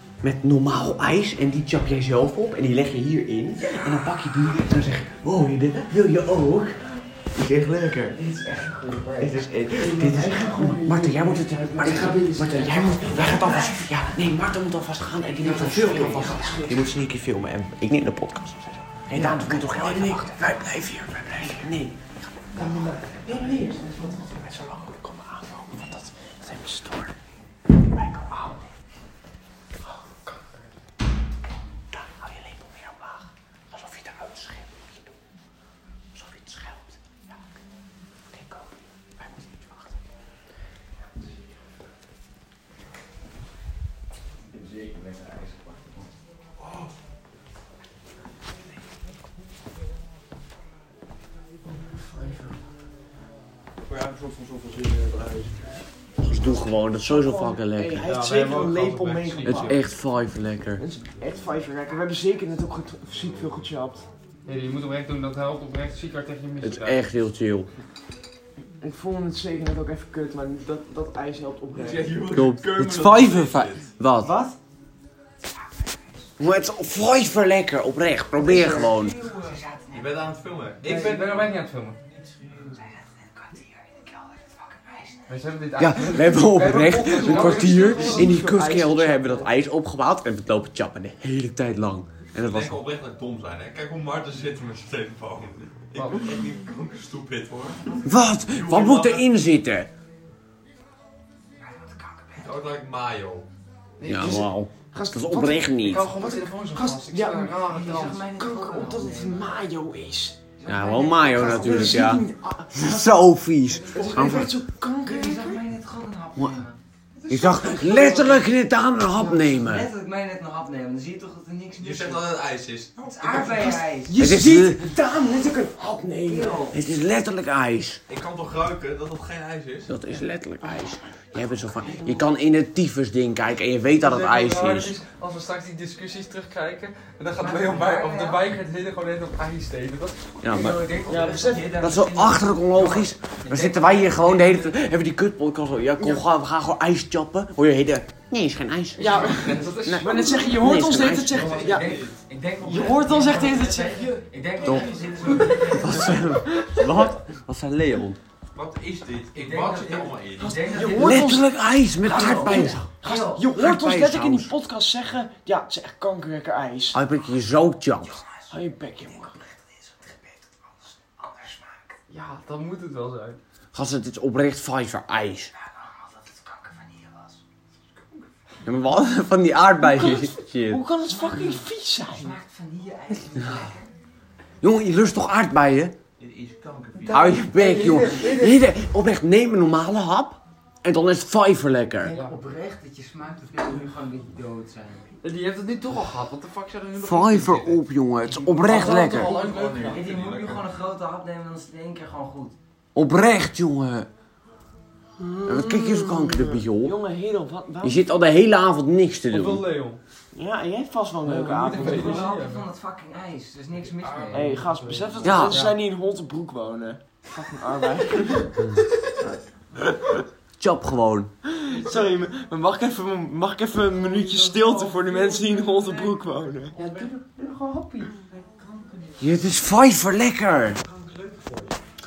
met normaal ijs en die chap jij zelf op. En die leg je hierin. En dan pak je die en dan zeg je... Wow, dit wil je ook? Dit is echt lekker. Dit is echt goed. Dit is echt goed. Marten, jij moet het... Marten, Marten, jij moet... Wij gaan alvast... Ja, nee, Marten moet alvast gaan en die moet een filmpje alvast. Je moet sneaky filmen en ik neem de podcast. Hé, hey, Daan, we moeten toch heel even wachten. Wij blijven hier, wij blijven hier. Nee. Met zo lang ik komen aankomen, want dat, dat heeft me stoor. Wij komen aan. Oh, kanker. Daar hou je lepel weer omlaag. Alsof je eruit schept, moet je doen. Alsof je het schelpt. Ja. Oké, kom. Wij moeten niet wachten. Dus doe gewoon, dat is sowieso fucking Hey, lekker. hij heeft zeker een lepel meegemaakt. Het is echt five lekker. Het is echt vijf jaar lekker. We hebben zeker net ook Oh, goed, ziek veel gechapt. Nee, je moet oprecht doen, dat helpt oprecht. Ziekert tegen je Het is misdaad. echt heel chill. Ik vond het zeker net ook even kut, maar dat, dat ijs helpt oprecht. Klopt. Het is vijver Wat? Wat? Maar het is vijver lekker, oprecht. Probeer gewoon. Je bent aan het filmen. Ik ben, ben nog niet aan het filmen. Wij zetten dit Ja, aan. we hebben oprecht een kwartier in die kutkelder hebben we dat ijs opgehaald en we lopen chappen de hele tijd lang. En dat Ik was... denk oprecht dat ik dom zijn, hè. Kijk hoe Marten zit met zijn telefoon. Ik Wat? ben echt niet kanker stupid, hoor. Wat? Wat moet erin zitten? Ik ook like mayo. Ja, wauw. dus- Gast, Dat is wat- oprecht niet. Ik hou gewoon mijn telefoon zo vast. Ik ja, sta maar- raar aan de rand. Kanker, omdat het mayo is. Ja, wel mayo Gast, natuurlijk, dat zie ja. ik niet. Ah, Zo vies. Het is echt zo kanker. Je zag mij net gewoon een hap Wat? nemen. Ik zag letterlijk net aan een hap nemen. Letterlijk mij net een hap nemen. Dan zie je toch dat er niks Je meer zegt zit. dat het ijs is. Het is aardbeienijs. Je Het is ziet Daan net ook een hap nemen. Yo. Het is letterlijk ijs. Ik kan toch ruiken dat het geen ijs is? Dat is letterlijk ijs. Je, hebt zo van, je kan in het tyfusding kijken en je weet dat het ijs Maar is. het Als we straks die discussies terugkijken, en dan gaat Leon bij, of de wijk het hele gewoon net op ijs steden. Dat Ja, maar ik denk, Ja, besef dat is zo achterlijk onlogisch. Dan zitten wij hier gewoon de hele tijd. Hebben die kutpodcast al. Ja, kom, Gaan, we gaan gewoon ijs chappen. Hoor je hele. Nee, is geen ijs. Ja, dat is... maar net zeg je, je hoort Nee, ons de hele ijs. tijd zeggen. Ja, Ik denk je hoort ons echt de hele tijd zeggen. Ik denk Toch. Wat zijn Wat? Wat zijn Leon? Wat is dit? Ik denk wat dat zit dit- er allemaal in? Je hoort ons, Letterlijk ijs met aardbeien. gast, je hoort ons letterlijk in die podcast zeggen. Ja, het is echt kankerwekker ijs. Hij ben je zo chapt. Hou je bek, jongen. Ja, dat moet het wel zijn. Gast, het is oprecht Pfizer ijs. Ja, maar wat? Van die aardbeien shit. Hoe kan het fucking vies zijn? Jongen, je lust toch aardbeien? Dit is kankervies. Hou je bek, jongen. Hier, oprecht, neem een normale hap. En dan is het Pfizer lekker. Oprecht dat je smaakt of dit nu gewoon dat je dood zijn. Die heeft het nu toch al gehad, wat de fuck zijn er nu nog? Pfizer op, jongen. Het is oprecht lekker. Al lang leuk gedaan. En die moet nu gewoon een grote hap nemen, dan is het in één keer gewoon goed. Oprecht, jongen. En wat kijk je zo kankerlijk, joh? Jongen, Hedel, wat? Je waarom- zit al de hele avond niks te Ik wil doen. Leon. Ja, en jij hebt vast wel een leuke avond. Het is Hé, gewoon een hapje van dat fucking ijs. Er is niks mis mee. hey, gast, besef dat er Ja. mensen zijn die in Holtenbroek wonen. Fucking arbeid. Chap gewoon. Sorry, maar- maar mag ik, even, een- mag ik even een minuutje stilte voor de mensen die in Holtenbroek wonen? Ja, het is Pfeiffer lekker.